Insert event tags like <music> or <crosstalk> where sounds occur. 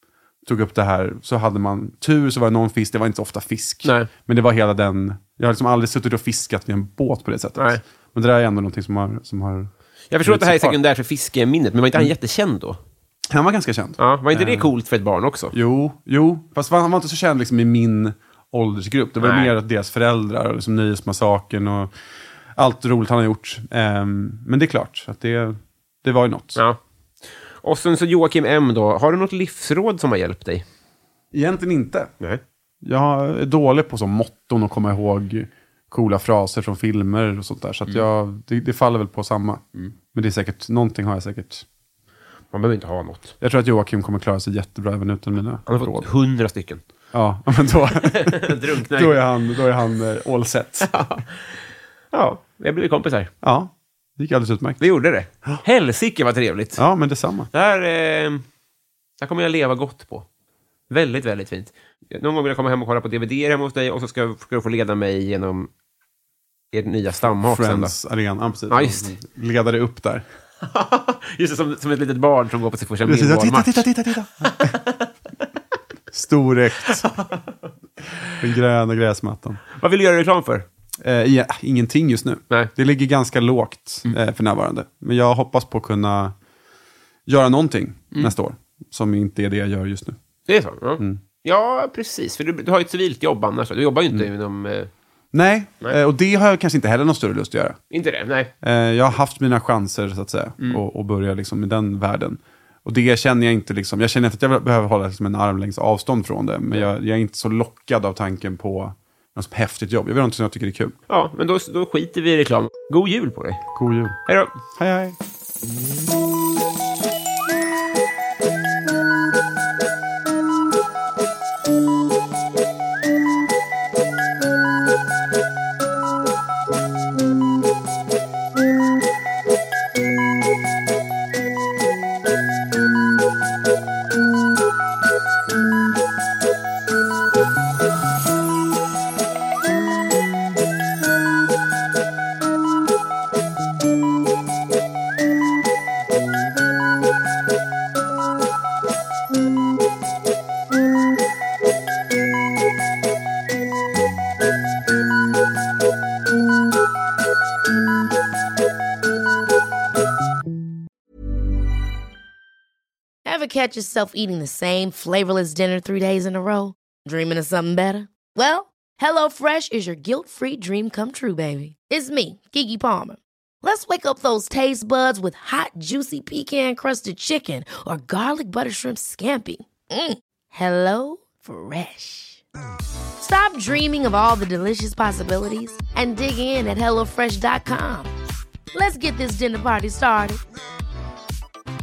tog upp det här, så hade man tur så var det någon fisk, det var inte så ofta fisk. Nej. Men det var hela den, jag har liksom aldrig suttit och fiskat vid en båt på det sättet. Nej. Men det där är ändå någonting som har, som har... Jag förstår att det här är Mm. Kvar. sekundärt för fiskeminnet, men var inte han jättekänd då? Han var ganska känd. Ja, var inte det coolt för ett barn också? Jo, jo, fast han var inte så känd liksom i min åldersgrupp. Det var Nej. mer att deras föräldrar, och liksom Nöjesmassakern och allt roligt han har gjort. Ehm, men det är klart att det, det var ju något. Ja. Och sen så Joakim M då. Har du något livsråd som har hjälpt dig? Egentligen inte. Nej. Jag är dålig på som motton och komma ihåg coola fraser från filmer och sånt där. Så Mm. att jag, det, det faller väl på samma. Men det är säkert, någonting har jag säkert. Man behöver inte ha något. Jag tror att Joakim kommer klara sig jättebra även utan mina Han har fått råd. hundra stycken. Ja, <laughs> men då, <laughs> Drunknar. då är han, då är han eh, all set. Ja, vi har blivit kompisar. Ja, det gick alldeles utmärkt. Vi gjorde det. Helsike vad trevligt. Ja, men detsamma. Det här, eh, det här kommer jag leva gott på. Väldigt, väldigt fint. Någon gång vill jag komma hem och kolla på DVD hemma hos dig och så ska, ska du få leda mig genom er nya stammat sen då. Friends Arena, ja, precis. Ja, just Ledade upp där. Just det, som, som ett litet barn som går på sin första Precis, ja, titta, Millwall-match. titta, titta, titta. Storäckt. Den gröna gräsmattan. Vad vill du göra reklam för? Eh, ja, ingenting just nu. Nej. Mm. Det ligger ganska lågt eh, för närvarande. Men jag hoppas på att kunna göra någonting Mm. nästa år. Som inte är det jag gör just nu. Det är så? Ja, Mm. ja precis. För du, du har ju ett civilt jobb annars. Du jobbar ju inte Mm. inom... eh, Nej, Nej. Eh, och det har jag kanske inte heller någon större lust att göra. inte det, nej. Eh, jag har haft mina chanser så att säga och, och börja liksom i den världen. Och det känner jag inte, liksom, jag känner inte att jag behöver hålla liksom en armlängds avstånd från det. Men jag, jag är inte så lockad av tanken på något som häftigt jobb. Jag vill ha något som jag tycker är kul. Ja, men då, då skiter vi i reklam. God jul på dig. God jul. Hej då. Hej hej. Ever catch yourself eating the same flavorless dinner three days in a row? Dreaming of something better? Well, HelloFresh is your guilt-free dream come true, baby. It's me, Gigi Palmer. Let's wake up those taste buds with hot, juicy pecan-crusted chicken or garlic butter shrimp scampi. Mm. Hello Fresh. Stop dreaming of all the delicious possibilities and dig in at HelloFresh.com. Let's get this dinner party started.